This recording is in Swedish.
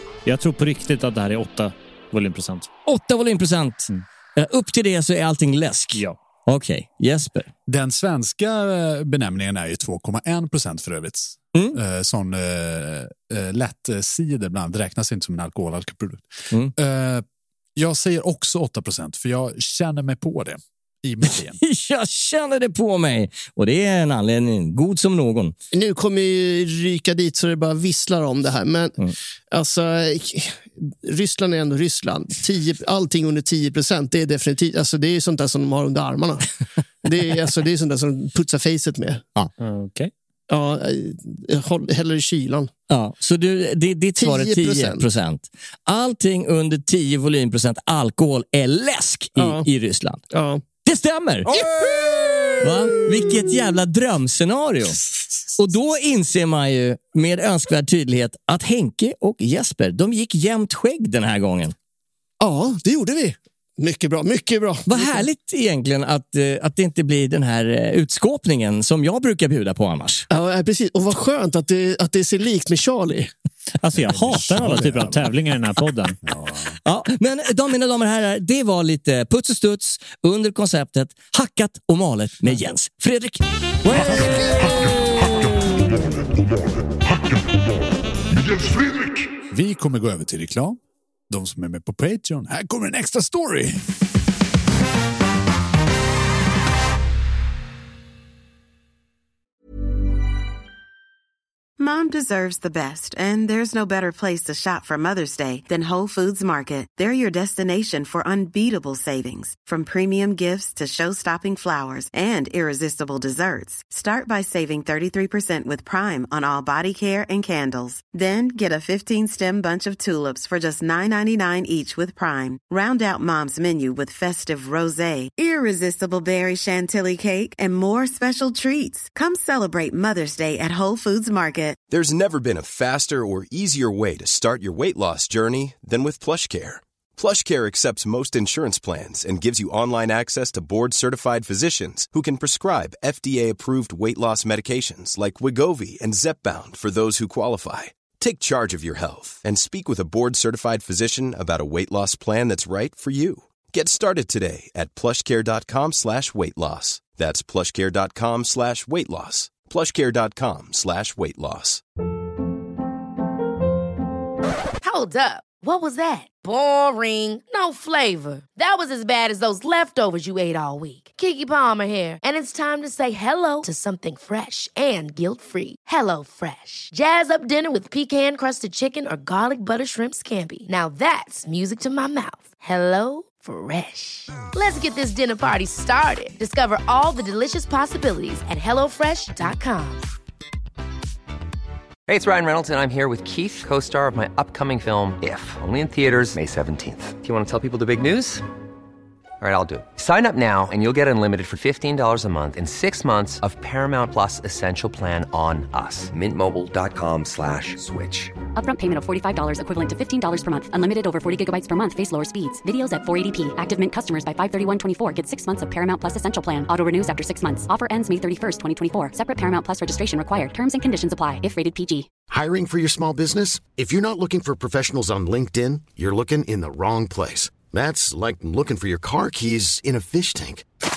Jag tror på riktigt att det här är 8 volymprocent. 8 volymprocent. Eh, Upp till det så är allting läsk. Ja. Okej, Jesper. Den svenska eh, benämningen är ju 2,1 procent för övrigt. Mm. Eh, sån eh, eh, lätt eh, cider bland annat räknas inte som en alkoholhaltig produkt. Mm. Eh, jag säger också 8 procent för jag känner mig på det i ben. Jag känner det på mig. Och det är en anledning, god som någon. Nu kommer ju ryka dit så det bara visslar om det här. Men alltså, Ryssland är ändå Ryssland. 10, allting under 10 procent, det är definitivt alltså, det är sånt där som de har under armarna. Det är, alltså, det är sånt där som de putsar facet med. Okej. Ja, eh, häller i kylan. Ja, så du, det, ditt svar är 10 10%. procent. Allting under 10 volymprocent alkohol är läsk i, Ja. i Ryssland. Ja. Det stämmer! Va? Vilket jävla drömscenario. Och då inser man ju med önskvärd tydlighet att Henke och Jesper, de gick jämnt skägg den här gången. ja, det gjorde vi. Mycket bra, mycket bra. Vad härligt egentligen att, eh, att det inte blir den här eh, utskåpningen som jag brukar bjuda på annars. Ja, precis. Och vad skönt att det, att det ser likt med Charlie. Alltså jag hatar alla typer av tävlingar i den här podden. Ja, men de, mina damer och herrar, det var lite puts och studs under konceptet Hackat och malet med Jens Fredrik. Vi kommer gå över till reklam. De som är med på Patreon, här kommer en extra story. Mom deserves the best, and there's no better place to shop for Mother's Day than Whole Foods Market. They're your destination for unbeatable savings, from premium gifts to show-stopping flowers and irresistible desserts. Start by saving 33% with Prime on all body care and candles. Then get a 15-stem bunch of tulips for just $9.99 each with Prime. Round out Mom's menu with festive rosé, irresistible berry chantilly cake, and more special treats. Come celebrate Mother's Day at Whole Foods Market. There's never been a faster or easier way to start your weight loss journey than with PlushCare. PlushCare accepts most insurance plans and gives you online access to board-certified physicians who can prescribe FDA-approved weight loss medications like Wigovi and Zepbound for those who qualify. Take charge of your health and speak with a board-certified physician about a weight loss plan that's right for you. Get started today at plushcare.com slash weight loss. That's plushcare.com slash weight loss. plushcare.com slash weight loss. Hold up. What was that? Boring. No flavor. That was as bad as those leftovers you ate all week. Kiki Palmer here, and it's time to say hello to something fresh and guilt-free. Hello Fresh. Jazz up dinner with pecan-crusted chicken or garlic butter shrimp scampi. Now that's music to my mouth. Hello Fresh. Let's get this dinner party started. Discover all the delicious possibilities at hellofresh.com. Hey, it's Ryan Reynolds, and I'm here with Keith, co star of my upcoming film, If, only in theaters, May 17th. Do you want to tell people the big news? All All right, I'll do. it. Sign up now and you'll get unlimited for $15 a month in six months of Paramount Plus Essential Plan on us. Mintmobile.com slash switch. Upfront payment of $45 equivalent to $15 per month. Unlimited over 40 gigabytes per month. Face lower speeds. Videos at 480p. Active Mint customers by 531.24 get six months of Paramount Plus Essential Plan. Auto renews after six months. Offer ends May 31st, 2024. Separate Paramount Plus registration required. Terms and conditions apply if rated PG. Hiring for your small business? If you're not looking for professionals on LinkedIn, you're looking in the wrong place. That's like looking for your car keys in a fish tank.